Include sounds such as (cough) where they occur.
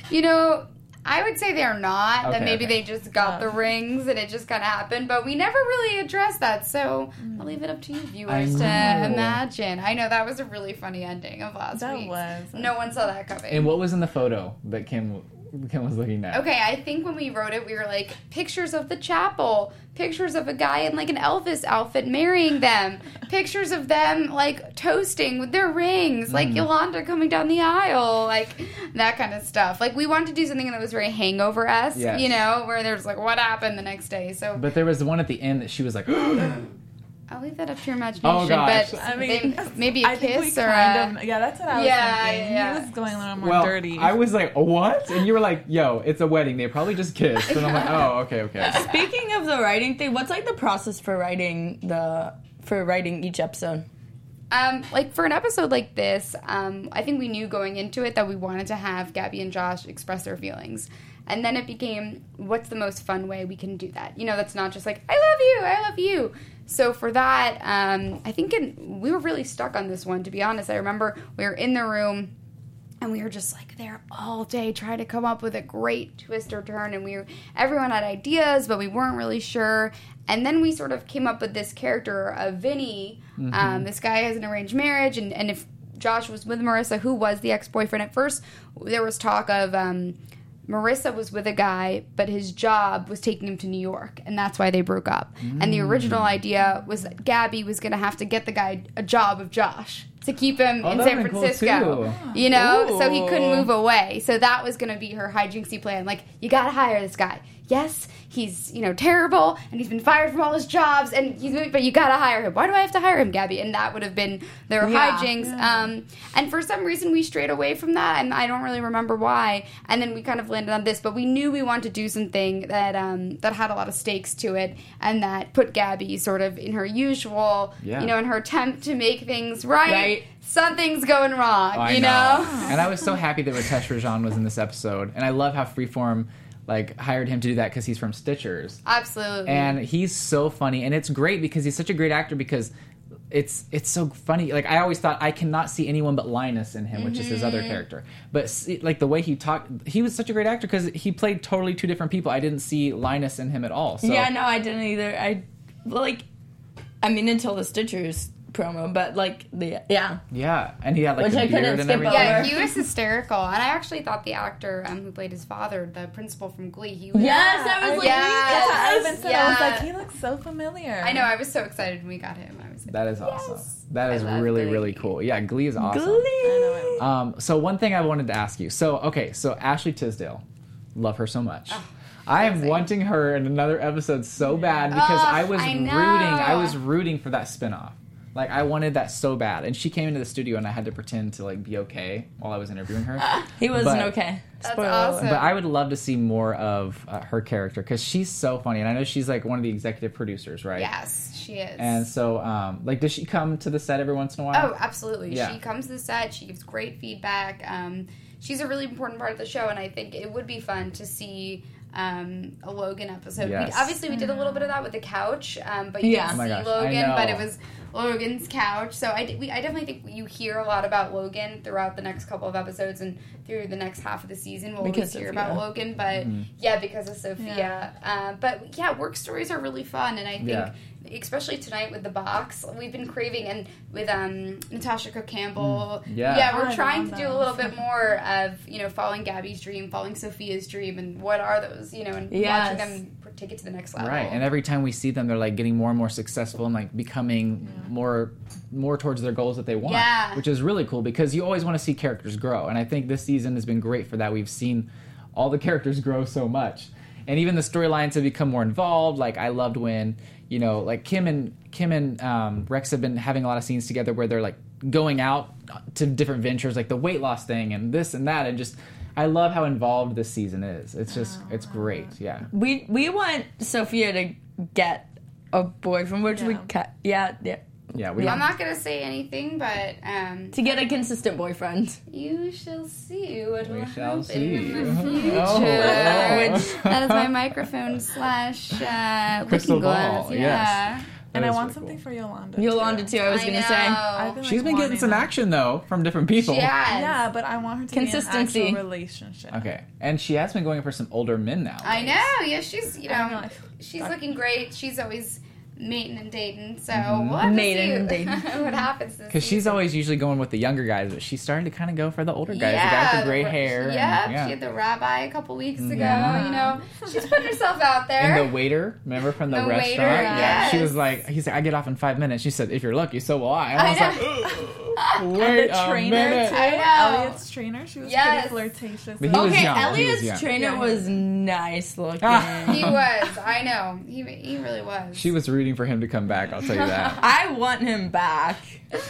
you know, I would say they are not. Okay, that maybe okay. they just got the rings and it just kind of happened. But we never really addressed that, so I'll leave it up to you viewers to know. imagine. I know that was a really funny ending of last That week. was. No one saw that coming. And what was in the photo that Kim Kim was looking at? Okay, I think when we wrote it, we were like pictures of the chapel, pictures of a guy in like an Elvis outfit marrying (laughs) them, pictures of them like toasting with their rings, Mm. like Yolanda coming down the aisle, like that kind of stuff. Like we wanted to do something that was very hangover esque, Yes. you know, where there's like what happened the next day. So But there was one at the end that she was like, (gasps) I'll leave that up to your imagination. gosh. But Oh, I mean, (laughs) may- maybe a I think we kiss or kind a. of, yeah, that's what I was Yeah, thinking. yeah. He was going a little more "Well, dirty. I was like, what?" And you were like, "Yo, it's a wedding. They probably just kissed." And I'm like, "Oh, okay, okay." (laughs) Speaking of the writing thing, what's like the process for writing the for writing each episode? Um, like for an episode like this, um, I think we knew going into it that we wanted to have Gabby and Josh express their feelings. And then it became, what's the most fun way we can do that? You know, that's not just like, I love you, I love you. So for that, um, I think it, we were really stuck on this one, to be honest. I remember we were in the room and we were just like there all day trying to come up with a great twist or turn and we were, everyone had ideas but we weren't really sure and then we sort of came up with this character of vinny Mm-hmm. um, this guy has an arranged marriage and, and if josh was with marissa who was the ex-boyfriend at first there was talk of um, Marissa was with a guy, but his job was taking him to New York, and that's why they broke up. And the original Mm. idea was that Gabby was going to have to get the guy a job of Josh to keep him Oh, in that'd San been cool, Francisco. too. you know, so he couldn't Ooh. move away. So that was going to be her hijinksy plan. Like, you got to hire this guy. yes, he's you know terrible and he's been fired from all his jobs and he's but you gotta hire him. Why do I have to hire him, Gabby? And that would have been their Yeah. hijinks. Um, and for some reason we strayed away from that, and I don't really remember why. And then we kind of landed on this, but we knew we wanted to do something that um, that had a lot of stakes to it, and that put Gabby sort of in her usual, Yeah. you know, in her attempt to make things right. Right. Something's going wrong, I you know. And I was so happy that Ritesh Rajan was in this episode, and I love how Freeform like hired him to do that because he's from Stitchers. Absolutely. and he's so funny and it's great because he's such a great actor because it's it's so funny like i always thought i cannot see anyone but linus in him which is his Mm-hmm. other character but see, like the way he talked he was such a great actor because he played totally two different people i didn't see linus in him at all so Yeah, no, I didn't either. I like, I mean, until the Stitchers promo, but like the yeah, yeah and he had like Which a I couldn't beard and skip everything Yeah, over. he was hysterical, and I actually thought the actor um, who played his father, the principal from Glee, he was. yes, I was like, Yes. That's how I yes, even said. I was Yeah. like, he looks so familiar. I know. I was so excited when we got him. I was. Like, that is awesome that is love really Glee. really cool yeah glee is awesome Glee. Um, so one thing I wanted to ask you. So okay, so Ashley Tisdale, love her so much. Ah, I am wanting her in another episode so bad because Ugh, I was Ah, I rooting. know. I was rooting for that spinoff. Like I wanted that so bad, and she came into the studio, and I had to pretend to like be okay while I was interviewing her. Ah. he wasn't But- okay. That's Spoiler alert. awesome. But I would love to see more of uh, her character because she's so funny, and I know she's like one of the executive producers, right? yes, she is. And so, um, like, does she come to the set every once in a while? oh, absolutely. Yeah. She comes to the set. She gives great feedback. Um, she's a really important part of the show, and I think it would be fun to see. Um, a Logan episode. Yes. We, obviously, we did a little bit of that with the couch, um, but you Yeah. didn't Oh my see gosh, I Logan, but know. it was Logan's couch. So I, d- we, I definitely think you hear a lot about Logan throughout the next couple of episodes and through the next half of the season. We'll always Because hear of about Sophia. Logan, but Mm-hmm. yeah, because of Sophia. Uh, but yeah, work stories are really fun, and I think Yeah. especially tonight with the box we've been craving and with um, natasha cook campbell Mm, yeah. Oh, we're I trying love to do a them. little (laughs) bit more of you know following gabby's dream following sophia's dream and what are those you know and watching Yes. them take it to the next level Right, and every time we see them, they're like getting more and more successful and like becoming more, more towards their goals that they want. Yeah. which is really cool because you always want to see characters grow, and I think this season has been great for that. We've seen all the characters grow so much, and even the storylines have become more involved. Like I loved when you know, like Kim and Kim and um, Rex have been having a lot of scenes together where they're like going out to different ventures, like the weight loss thing and this and that, and just. I love how involved this season is. It's just, it's great. Yeah. We we want Sophia to get a boyfriend, which we Yeah. cut. Yeah, yeah. Yeah. We i'm not gonna say anything but um, To get a consistent boyfriend, you shall see what will shall happen see. in the future Oh, wow. (laughs) Which- that is my microphone slash uh, Crystal looking glass ball, yes. yeah That And I is want really something cool. for Yolanda. Yolanda too. I was gonna say know. I've been, like, She's been getting wanting some that. action though from different people. She has. Yeah, but I want her to Consistency. be in an actual relationship. Okay, and she has been going for some older men now. I know. Yeah, she's you I know know. she's looking great. She's always mating and dating. So we'll have to Mating see and dating. (laughs) what happens this Mm-hmm. Because she's season. always usually going with the younger guys, but she's starting to kind of go for the older guys, the guy with the gray ra- hair. and- Yep, yeah. she had the rabbi a couple weeks ago. Yeah. You know, she's putting herself out there. and the waiter, remember from the, The restaurant? waiter, yeah. She was yes. like, he said, I get off in five minutes. She said, if you're lucky, so will I. And I, I was know. like, wait The a trainer too. um, minute. I know. Elliot's trainer. She was Yes. pretty flirtatious. But he was okay, young. He was Elliot's young. trainer Yeah. was nice looking. (laughs) Ah. (laughs) he was. I know. He he really was. She was rooting for him to come back, I'll tell you (laughs) that. I want him back.